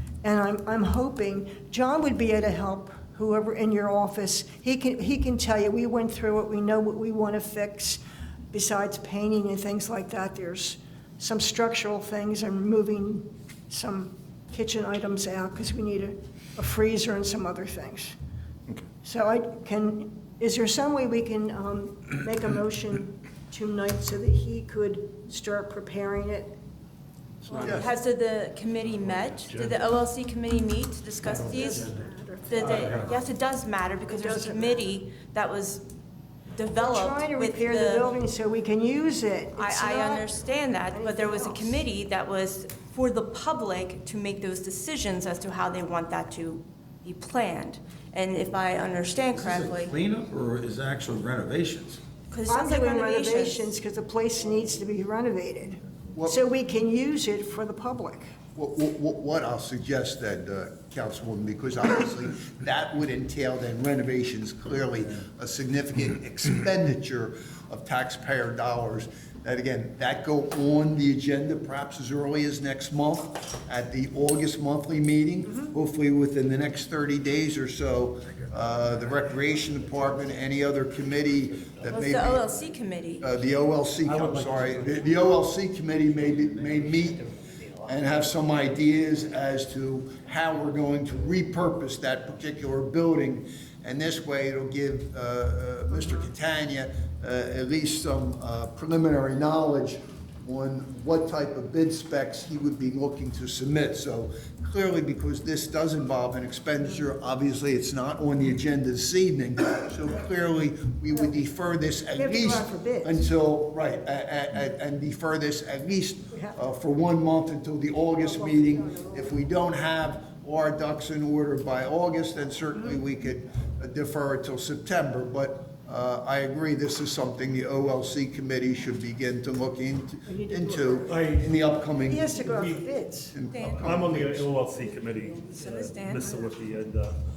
And I'm, I'm hoping, John would be able to help whoever in your office. He can, he can tell you, we went through it, we know what we want to fix. Besides painting and things like that, there's some structural things and moving some kitchen items out because we need a, a freezer and some other things. Okay. So I can, is there some way we can um, make a motion tonight so that he could start preparing it? Has did the committee met? Did the OLC committee meet to discuss these? Did they- yes, it does matter because It there's a doesn't committee that was Trying to developed with repair the the. building so we can use it. It's I, I not- understand that, but there was a anything else. committee that was for the public to make those decisions as to how they want that to be planned. And if I understand Is correctly, it cleanup or is it actual renovations? because it I'm sounds like doing renovations. renovations because the place needs to be renovated, Well- so we can use it for the public. What, what, what I'll suggest then, uh, Councilwoman, because obviously that would entail then renovations, clearly a significant expenditure of taxpayer dollars. That again, that go on the agenda perhaps as early as next month at the August monthly meeting. Hopefully within the next thirty days or so, uh, the Recreation Department, any other committee It that was may the be. OLC committee. Uh, The OLC, I'm sorry, the the OLC committee may, be- may meet and have some ideas as to how we're going to repurpose that particular building. And this way, it'll give uh, uh, Mr. Catania uh, at least some uh, preliminary knowledge on what type of bid specs he would be looking to submit. So clearly, because this does involve an expenditure, obviously, it's not on the agenda this evening. So clearly, we would defer this at We have to go least out for bids. until, right, a- a- a- and defer this at least uh, for one month until the August meeting. If we don't have our ducks in order by August, then certainly we could defer it till September. But uh, I agree, this is something the OLC committee should begin to look in- into I- in the upcoming. He has to go out for bids. in Dan. upcoming I'm on the meetings. OLC committee, So does Dan. Ms. Sawicki, and, uh,